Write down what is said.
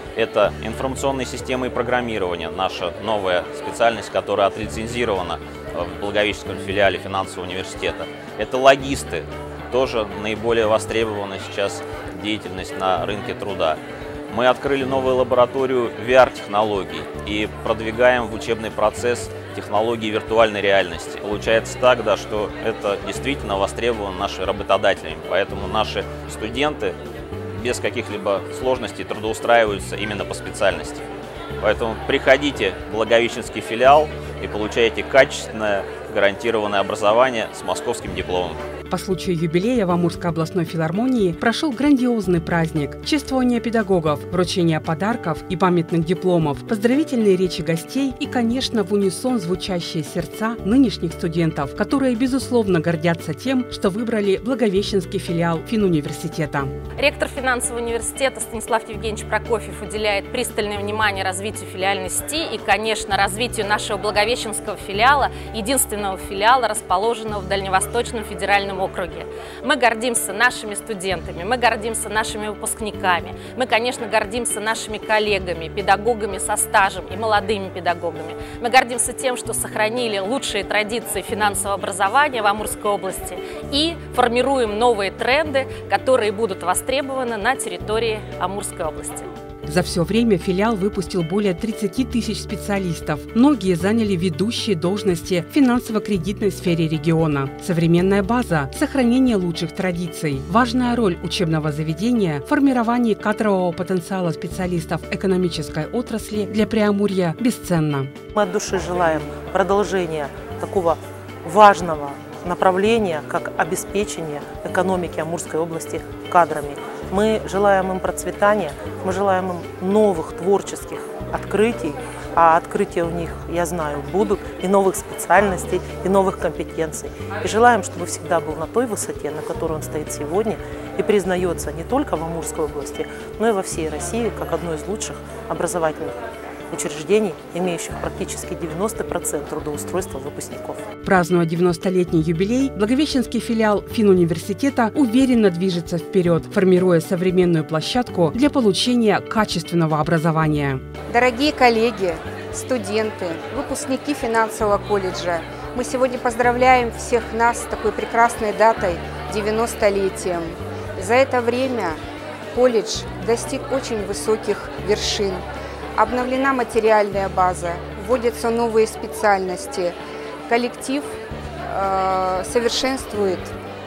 Это информационные системы и программирование, наша новая специальность, которая отрецензирована в Благовещенском филиале финансового университета. Это логисты, тоже наиболее востребованная сейчас деятельность на рынке труда. Мы открыли новую лабораторию VR-технологий и продвигаем в учебный процесс технологии виртуальной реальности. Получается так, да, что это действительно востребовано нашими работодателями, поэтому наши студенты без каких-либо сложностей трудоустраиваются именно по специальности. Поэтому приходите в Благовещенский филиал и получайте качественное гарантированное образование с московским дипломом. По случаю юбилея в Амурской областной филармонии прошел грандиозный праздник. Чествование педагогов, вручение подарков и памятных дипломов, поздравительные речи гостей и, конечно, в унисон звучащие сердца нынешних студентов, которые, безусловно, гордятся тем, что выбрали Благовещенский филиал Финуниверситета. Ректор финансового университета Станислав Евгеньевич Прокофьев уделяет пристальное внимание развитию филиальной сети и, конечно, развитию нашего Благовещенского филиала, единственного филиала, расположенного в Дальневосточном федеральном округе. Мы гордимся нашими студентами, мы гордимся нашими выпускниками, мы, конечно, гордимся нашими коллегами, педагогами со стажем и молодыми педагогами. Мы гордимся тем, что сохранили лучшие традиции финансового образования в Амурской области и формируем новые тренды, которые будут востребованы на территории Амурской области. За все время филиал выпустил более 30 тысяч специалистов. Многие заняли ведущие должности в финансово-кредитной сфере региона. Современная база, сохранение лучших традиций, важная роль учебного заведения в формировании кадрового потенциала специалистов экономической отрасли для Преамурья бесценна. Мы от души желаем продолжения такого важного направления, как обеспечение экономики Амурской области кадрами. Мы желаем им процветания, мы желаем им новых творческих открытий, а открытия у них, я знаю, будут, и новых специальностей, и новых компетенций. И желаем, чтобы всегда был на той высоте, на которой он стоит сегодня, и признается не только в Амурской области, но и во всей России как одно из лучших образовательных учреждений, имеющих практически 90% трудоустройства выпускников. Празднуя 90-летний юбилей, Благовещенский филиал Финуниверситета уверенно движется вперед, формируя современную площадку для получения качественного образования. Дорогие коллеги, студенты, выпускники финансового колледжа, мы сегодня поздравляем всех нас с такой прекрасной датой – 90-летием. За это время колледж достиг очень высоких вершин – Обновлена материальная база, вводятся новые специальности. Коллектив э, совершенствует